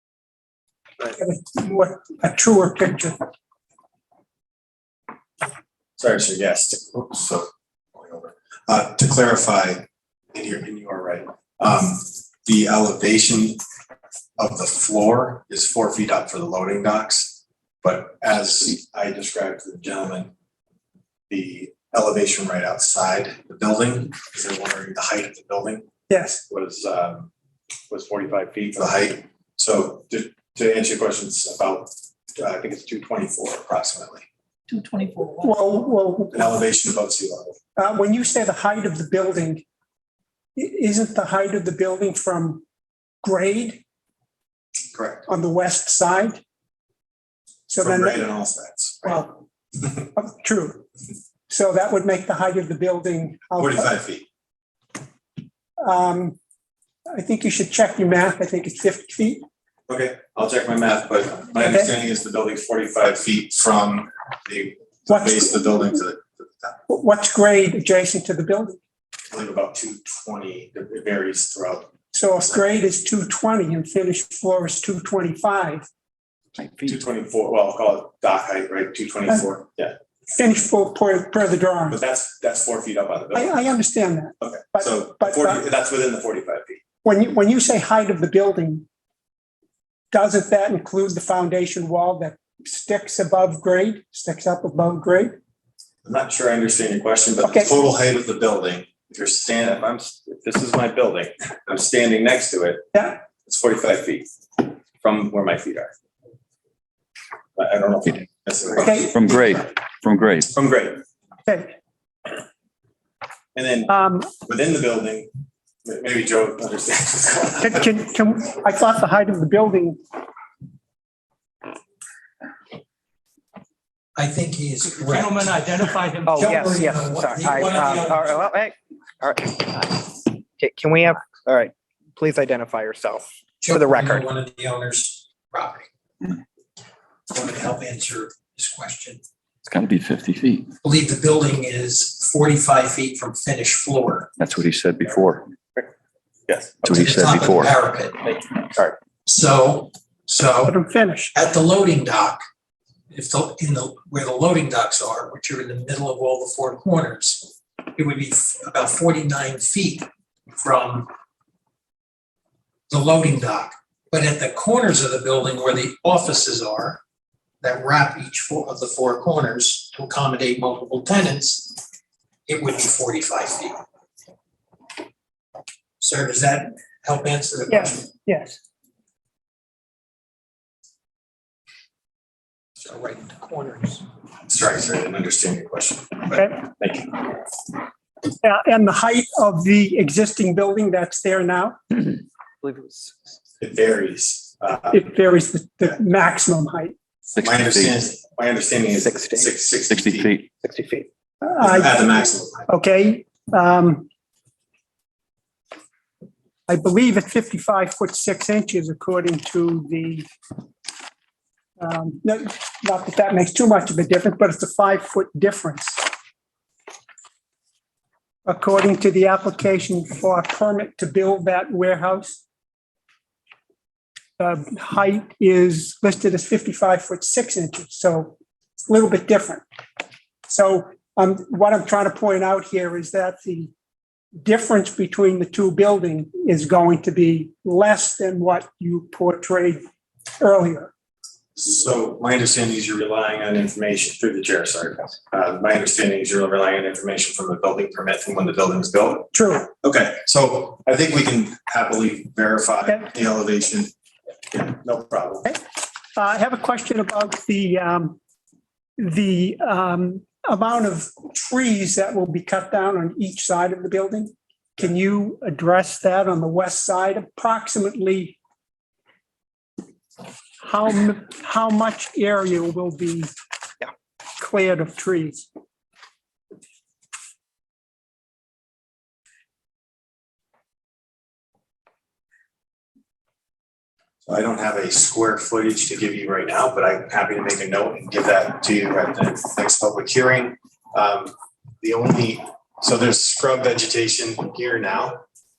Right. get a more, a truer picture. Sorry, sir, yes, to- oops, so, going over. Uh, to clarify, and you're, and you are right, um, the elevation of the floor is four feet up for the loading docks, but as I described to the gentleman, the elevation right outside the building, because they're wondering the height of the building Yes, was, um, was forty-five feet. The height, so to, to answer your questions about, uh, I think it's two twenty-four approximately, Two twenty-four. well, well, an elevation above sea level. uh, when you say the height of the building, i- isn't the height of the building from grade Correct. on the west side? So From then, right that- on all sides. right? well, uh, true. So that would make the height of the building. how- Forty-five feet. Um, I think you should check your math. I think it's 50 feet. Okay, I'll check my math, but my Okay. understanding is the building's forty-five feet from the the What's, base of the building to the to the top. what's grade adjacent to the building? I believe about two twenty, it varies throughout. So if grade is two twenty and finished floor is two twenty-five, Two twenty-four, well, I'll call it dock height, right, two Uh, twenty-four, yeah. finished floor per, per the drawing. But that's, that's four feet up on the I, building. I understand that. Okay, but- so but- forty, that's within the forty-five feet. When you, when you say height of the building, doesn't that include the foundation wall that sticks above grade, sticks up above grade? I'm not sure I understand your question, but the Okay. total height of the building, if you're standing, if I'm, s- if this is my building, I'm standing next to it. Yeah. It's forty-five feet from where my feet are. I, I don't know. if you- that's what I- Okay, From grade, from grade. From grade, okay. and then Um, within the building, m- maybe Joe understands. what's can, going on. can, can- I thought the height of the building, I think he is correct. Gentlemen, identify himself. Oh, yes, yes, I'm sorry. I, um, all right, well, hey, all right. Okay, Can we have, all right, please identify yourself. for the record. Hmm. One of the owners' property. Someone to help answer this question. It's got to be 50 feet. I Believe the building is forty-five feet from finished floor. That's what he said before. Yes. That's what he to the said top of the before. Parapet. Sorry. So, so let him finish. at the loading dock, if the, in the, where the loading docks are, which are in the middle of all the four corners, it would be f- about forty-nine feet from the loading dock. But at the corners of the building where the offices are, that wrap each four of the four corners to accommodate multiple tenants, it would be forty-five feet. Sir, does that help answer the question? Yes, yes. So right in the corners. Sorry, sorry, I didn't understand your question. Okay. Thank you. Uh, And the height of the existing building that's there now, believe it was It varies. Uh, it varies the, the maximum height. My 60 feet. understanding, my understanding is six, Sixty. sixty 60 feet feet. 60 feet. I- at the maximum. okay? Um I believe it's 55 foot 6 inches according to the, um no, not that that makes too much of a difference, but it's a five-foot difference. According to the application for a permit to build that warehouse, the height is listed as 55 foot 6 inches, so it's a little bit different. So um, what I'm trying to point out here is that the difference between the two buildings is going to be less than what you portrayed earlier. So my understanding is you're relying on information through the chair, sorry. Uh, my understanding is you're relying on information from the building permit from when the building was built. True. Okay, so I think we can happily verify Okay. the elevation. Yeah, no problem. Uh, I have a question about the, um, the, um, amount of trees that will be cut down on each side of the building. Can you address that on the west side approximately? How, m- how much area will be Yeah. cleared of trees? So I don't have a square footage to give you right now, but I'm happy to make a note and give that to you at the next public hearing. Um, The only, so there's scrub vegetation here now.